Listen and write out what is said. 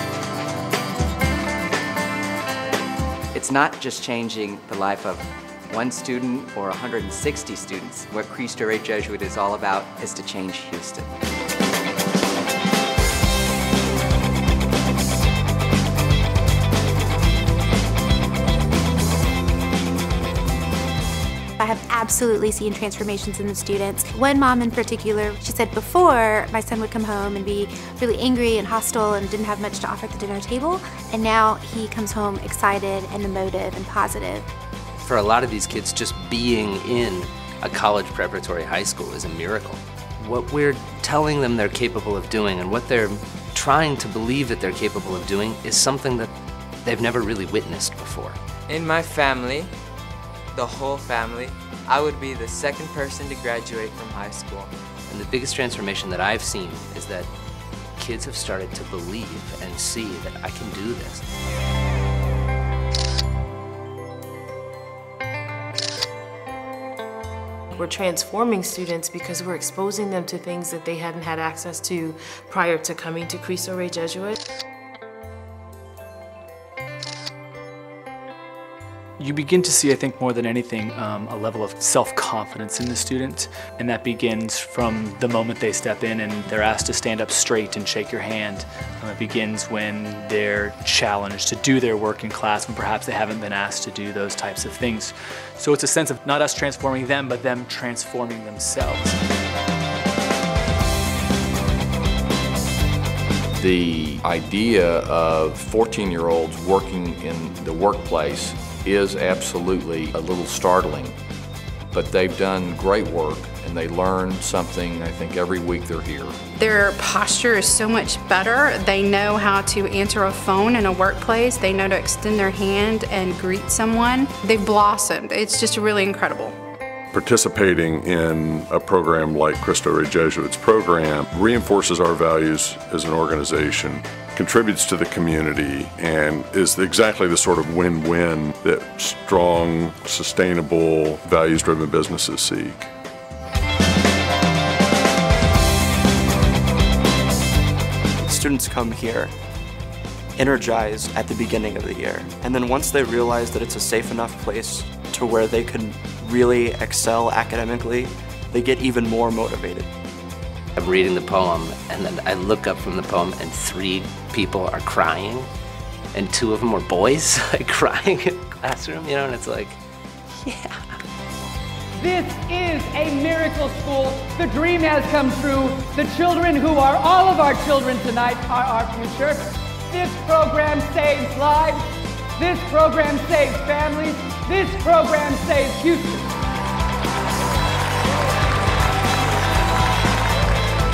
It's not just changing the life of one student or 160 students. What Cristo Rey Jesuit is all about is to change Houston. I have absolutely seen transformations in the students. One mom in particular, she said before my son would come home and be really angry and hostile and didn't have much to offer at the dinner table, and now he comes home excited and emotive and positive. For a lot of these kids, just being in a college preparatory high school is a miracle. What we're telling them they're capable of doing and what they're trying to believe that they're capable of doing is something that they've never really witnessed before. In my family, the whole family, I would be the second person to graduate from high school. And the biggest transformation that I've seen is that kids have started to believe and see that I can do this. We're transforming students because we're exposing them to things that they hadn't had access to prior to coming to Cristo Rey Jesuit. You begin to see, I think, more than anything, um, a level of self-confidence in the student, and that begins from the moment they step in and they're asked to stand up straight and shake your hand. Um, it begins when they're challenged to do their work in class when perhaps they haven't been asked to do those types of things. So it's a sense of not us transforming them, but them transforming themselves. The idea of 14-year-olds working in the workplace is absolutely a little startling, but they've done great work and they learn something, I think, every week they're here. Their posture is so much better. They know how to answer a phone in a workplace. They know to extend their hand and greet someone. They've blossomed. It's just really incredible. Participating in a program like Cristo Rey Jesuits program reinforces our values as an organization, contributes to the community, and is exactly the sort of win-win that strong, sustainable, values-driven businesses seek. Students come here energized at the beginning of the year, and then once they realize that it's a safe enough place to where they can really excel academically, they get even more motivated. I'm reading the poem, and then I look up from the poem, and three people are crying, and two of them were boys, like crying in the classroom, you know, and it's like, yeah. This is a miracle school. The dream has come true. The children who are all of our children tonight are our future. This program saves lives. This program saves families. This program saves Houston.